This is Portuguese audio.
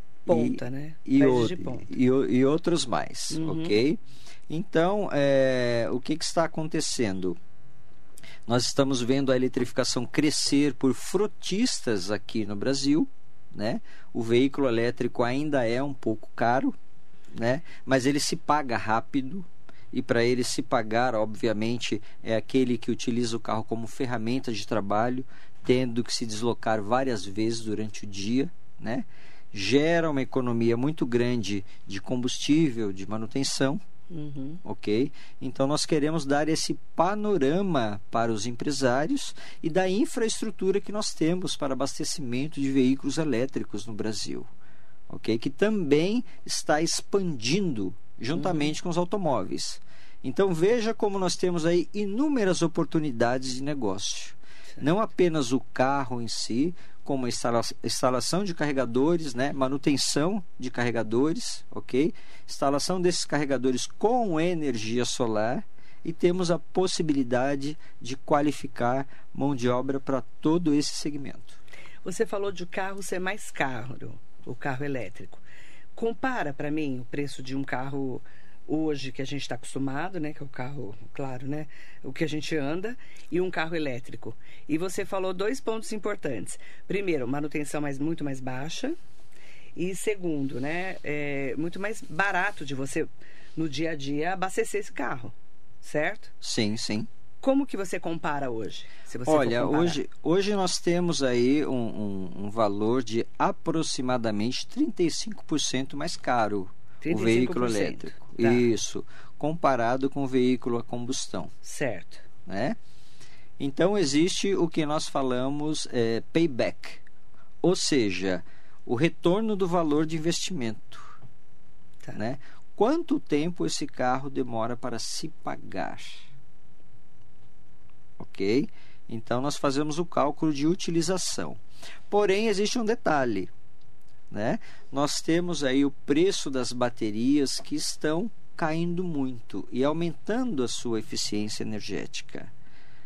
Ponta, e, né? E, o, e, e, outros mais, uhum. ok? Então, é, o que, que está acontecendo? Nós estamos vendo a eletrificação crescer por frotistas aqui no Brasil. Né? O veículo elétrico ainda é um pouco caro, né? mas ele se paga rápido. E para ele se pagar, obviamente, é aquele que utiliza o carro como ferramenta de trabalho, tendo que se deslocar várias vezes durante o dia, né? gera uma economia muito grande de combustível, de manutenção, Uhum. Ok? Então nós queremos dar esse panorama para os empresários e da infraestrutura que nós temos para abastecimento de veículos elétricos no Brasil. Ok? Que também está expandindo juntamente uhum. com os automóveis. Então veja como nós temos aí inúmeras oportunidades de negócio. Não apenas o carro em si, como instalação de carregadores, né, manutenção de carregadores, ok? Instalação desses carregadores com energia solar e temos a possibilidade de qualificar mão de obra para todo esse segmento. Você falou de carro ser mais caro, o carro elétrico. Compara para mim o preço de um carro hoje que a gente está acostumado, né, que é o carro, claro, né, o que a gente anda e um carro elétrico. E você falou dois pontos importantes. Primeiro, manutenção mais muito mais baixa e segundo, né, é muito mais barato de você no dia a dia abastecer esse carro, certo? Sim, sim. Como que você compara hoje? Olha, hoje, hoje nós temos aí um, um, um valor de aproximadamente 35% mais caro o veículo elétrico. Tá. Isso, comparado com o veículo a combustão. Certo. Né? Então existe o que nós falamos é, payback, ou seja, o retorno do valor de investimento. Tá. Né? Quanto tempo esse carro demora para se pagar? Ok? Então nós fazemos o cálculo de utilização. Porém, existe um detalhe né? Nós temos aí o preço das baterias que estão caindo muito e aumentando a sua eficiência energética.